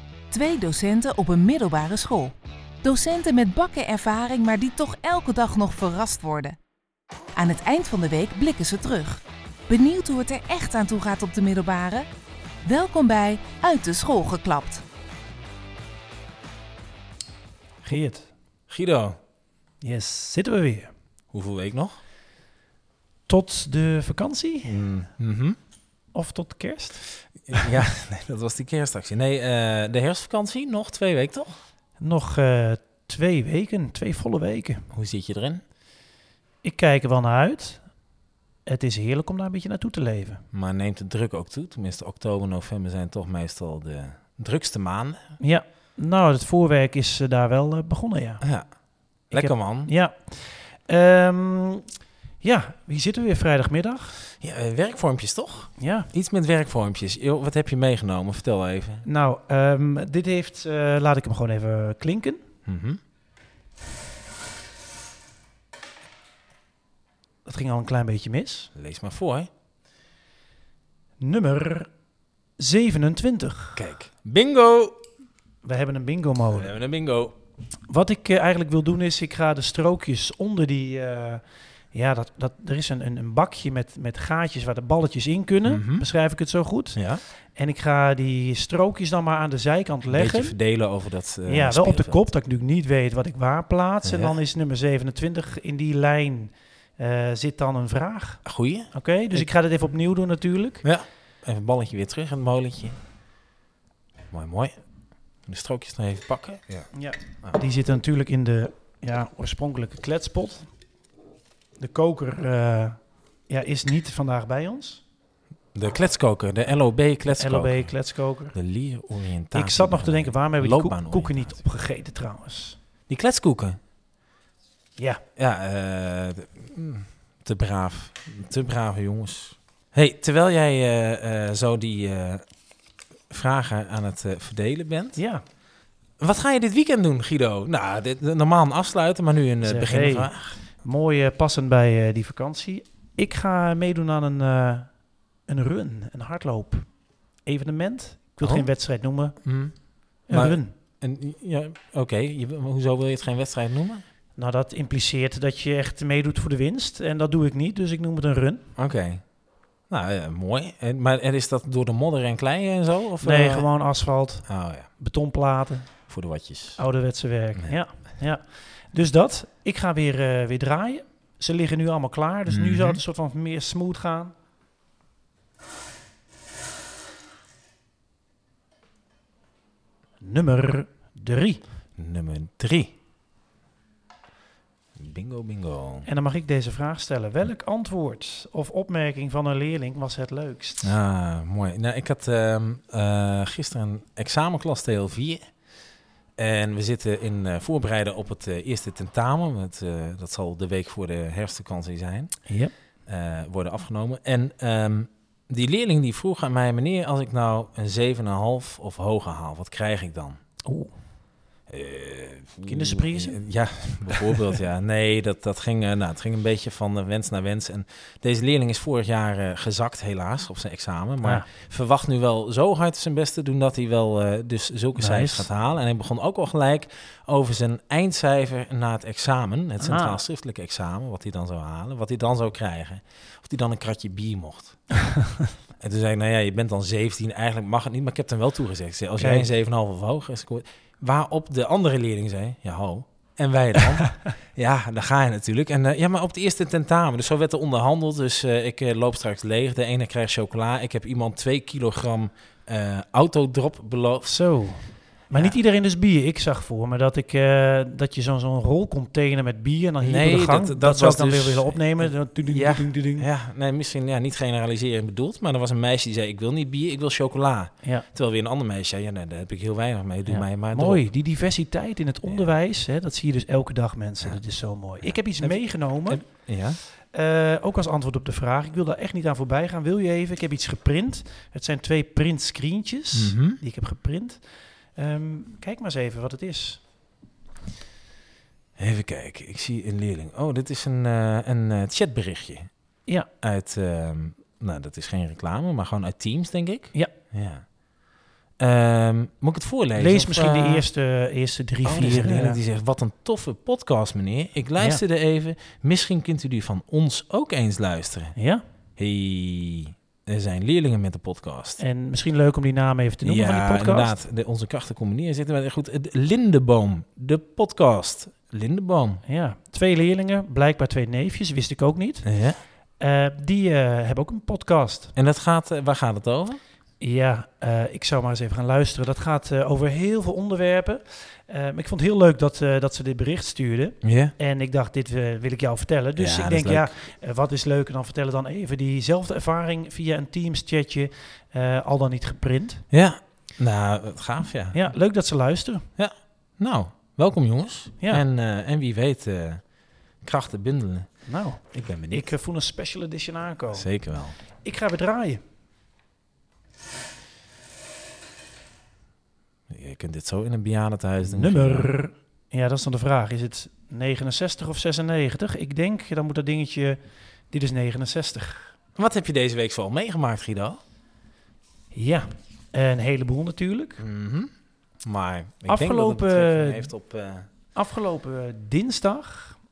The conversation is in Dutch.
Twee docenten op een middelbare school. Docenten met bakken ervaring, maar die toch elke dag nog verrast worden. Aan het eind van de week blikken ze terug. Benieuwd hoe het er echt aan toe gaat op de middelbare? Welkom bij Uit de School geklapt. Geert, Guido, yes, zitten we weer. hoeveel week nog? Tot de vakantie Mhm. of tot kerst? Ja, nee, dat was die kerstactie. Nee, eh, de herfstvakantie, nog twee weken toch? Nog eh, twee weken, twee volle weken. Hoe zit je erin? Ik kijk er wel naar uit. Het is heerlijk om daar een beetje naartoe te leven. Maar neemt de druk ook toe? Tenminste, oktober, november zijn toch meestal de drukste maanden. Ja, nou, het voorwerk is eh, daar wel eh, begonnen, ja. Ja, lekker man. Ja. Ehm, ja, hier zitten we weer vrijdagmiddag. Ja, eh, werkvormpjes toch? Ja. Iets met werkvormpjes. Jo, wat heb je meegenomen? Vertel even. Nou, ehm, dit heeft, eh, laat ik hem gewoon even klinken. Mhm. Dat ging al een klein beetje mis. Lees maar voor. Nummer 27. Kijk, bingo! We hebben een bingo We molen. hebben een bingo. Wat ik eh, eigenlijk wil doen is, ik ga de strookjes onder die... eh, ja, dat, dat, er is een, een, een bakje met, met gaatjes waar de balletjes in kunnen. Mhm. Beschrijf ik het zo goed. Ja, En ik ga die strookjes dan maar aan de zijkant leggen. beetje verdelen over dat eh, ja, wel op de speelveld. kop, dat ik natuurlijk niet weet wat ik waar plaats. En Ja. dan is nummer 27 in die lijn eh, zit dan een vraag. Goeie. Oké, dus Ik- ik ga dit even opnieuw doen natuurlijk. Ja, even een balletje weer terug in het molentje. Mooi, mooi. De strookjes nog even pakken. Ja. Ja. Ah. Die zitten natuurlijk in de ja, oorspronkelijke kletspot. De koker eh, ja, is niet vandaag bij ons. De kletskoker, de LOB kletskoker. LOB kletskoker. De lier oriëntatie. Ik zat nog te denken, waarom hebben we die koek- koeken Loopbaanoriëntatie. niet opgegeten trouwens? Die kletskoeken? Ja, Ja, eh, de- mm, te braaf. Te brave jongens. hey, terwijl jij eh, eh, zo die eh, vragen aan het eh, verdelen bent. ja. Wat ga je dit weekend doen, Guido? Nou, dit, normaal een afsluiten, maar nu een Zeg, eh beginvraag. Mooi eh, passend bij eh, die vakantie. Ik ga meedoen aan een, eh, een run, een hardloop evenement. Ik wil Oh. geen wedstrijd noemen. Mm. Een Maar- run. En, ja, Oké, je- maar hoezo wil je het geen wedstrijd noemen? Nou, dat impliceert dat je echt meedoet voor de winst. En dat doe ik niet, dus ik noem het een run. Oké. Nou, eh, mooi. En, maar en is dat door de modder en klei en zo? Of, nee, eh, gewoon asfalt, Oh ja, betonplaten, voor de watjes. ouderwetse werk. Nee. Ja, ja. Dus dat. Ik ga weer, eh, weer draaien. Ze liggen nu allemaal klaar, dus nu Mhm. zou het een soort van meer smooth gaan. Nummer 3. Nummer drie. Bingo, bingo. En dan mag ik deze vraag stellen. Welk antwoord of opmerking van een leerling was het leukst? Ah, mooi. Nou, ik had ehm, eh, gisteren een examenklas TL4. En we zitten in eh, voorbereiden op het eh, eerste tentamen. want, eh, dat zal de week voor de herfstvakantie zijn. Ja. eh, worden afgenomen. En ehm, die leerling die vroeg aan mij, meneer, als ik nou een 7,5 of hoger haal, wat krijg ik dan? Oeh. Eh, Kindersurprise? Ja, bijvoorbeeld, ja. Nee, dat, dat ging, eh, nou, het ging een beetje van eh, wens naar wens. En deze leerling is vorig jaar eh, gezakt, helaas, op zijn examen. Maar Ah. verwacht nu wel zo hard zijn best te doen dat hij wel eh, dus zulke Nice. cijfers gaat halen. En hij begon ook al gelijk over zijn eindcijfer na het examen, het Ah. centraal schriftelijke examen, wat hij dan zou halen, wat hij dan zou krijgen. Of hij dan een kratje bier mocht. en toen zei ik, nou ja, je bent dan 17, eigenlijk mag het niet, maar ik heb hem wel toegezegd. Ik zei, Als Kijk. jij een 7,5 of hoger scoort, waarop de andere leerling zei, ja ho, en wij dan? ja, daar ga je natuurlijk. En eh, ja, maar op het eerste tentamen, dus zo werd er onderhandeld. Dus eh, ik eh, loop straks leeg, de ene krijgt chocola, ik heb iemand 2 kilogram eh, autodrop beloofd. Zo. Maar Ja. niet iedereen dus bier. Ik zag voor me dat, ik, eh, dat je zo'n zo'n rolcontainer met bier en dan hier Nee, door de gang. dat- Dat, dat zou was ik dan dus- weer willen opnemen. Dan doeding, Ja. doeding, doeding. Ja, nee, misschien ja, niet generaliseren bedoeld, maar er was een meisje die zei: Ik wil niet bier, ik wil chocola. Ja. Terwijl weer een ander meisje zei: Ja, nee, daar heb ik heel weinig mee, doe Ja. mij maar. Mooi, erop." die diversiteit in het onderwijs, hè, dat zie je dus elke dag mensen. Dat is zo mooi. Ik heb iets Heb- meegenomen, heb- Ja. eh, ook als antwoord op de vraag. Ik wil daar echt niet aan voorbij gaan. Wil je even? Ik heb iets geprint. Het zijn twee print screentjes Mhm. die ik heb geprint. Ehm, kijk maar eens even wat het is. Even kijken, ik zie een leerling. Oh, dit is een, eh, een eh, chatberichtje. Ja. Uit, ehm, nou, dat is geen reclame, maar gewoon uit Teams, denk ik. Ja. ja. Ehm, moet ik het voorlezen? Lees Of, misschien eh, de eerste, eerste drie, Oh, er is vier. een ene ja. die zegt, wat een toffe podcast, meneer. Ik luisterde even. Misschien kunt u die van ons ook eens luisteren. Ja? Hey, er zijn leerlingen met de podcast. En misschien leuk om die naam even te noemen van die podcast. inderdaad. De, onze krachten combineren zitten. Maar goed, het Lindeboom, de podcast. Lindeboom. Ja, twee leerlingen, blijkbaar twee neefjes, wist ik ook niet. Ja. Eh, die eh, hebben ook een podcast. En dat gaat, eh, waar gaat het over? Ja, eh, ik zou maar eens even gaan luisteren. Dat gaat eh, over heel veel onderwerpen. Eh, maar ik vond het heel leuk dat, eh, dat ze dit bericht stuurden. Ja. En ik dacht, dit eh, wil ik jou vertellen. Dus Ja, ik dat is denk, ja, eh, wat is leuk? En dan vertellen dan even diezelfde ervaring via een Teams-chatje, eh, al dan niet geprint. Ja. Nou, wat gaaf, ja. Ja, leuk dat ze luisteren. Nou, welkom jongens. Ja. En, eh, en wie weet, eh, krachten bundelen. Nou, Ik ben benieuwd. ik eh, voel een special edition aankomen. Zeker wel. Ik ga weer draaien. Je kunt dit zo in een bejaardentehuis doen. Nummer. Ja, dat is dan de vraag. Is het 69 of 96? Ik denk, ja, dan moet dat dingetje... Dit is 69. Wat heb je deze week vooral meegemaakt, Guido? Ja, een heleboel natuurlijk. Maar ik denk dat Mhm. Afgelopen- het betrekking heeft op... eh, Afgelopen eh, dinsdag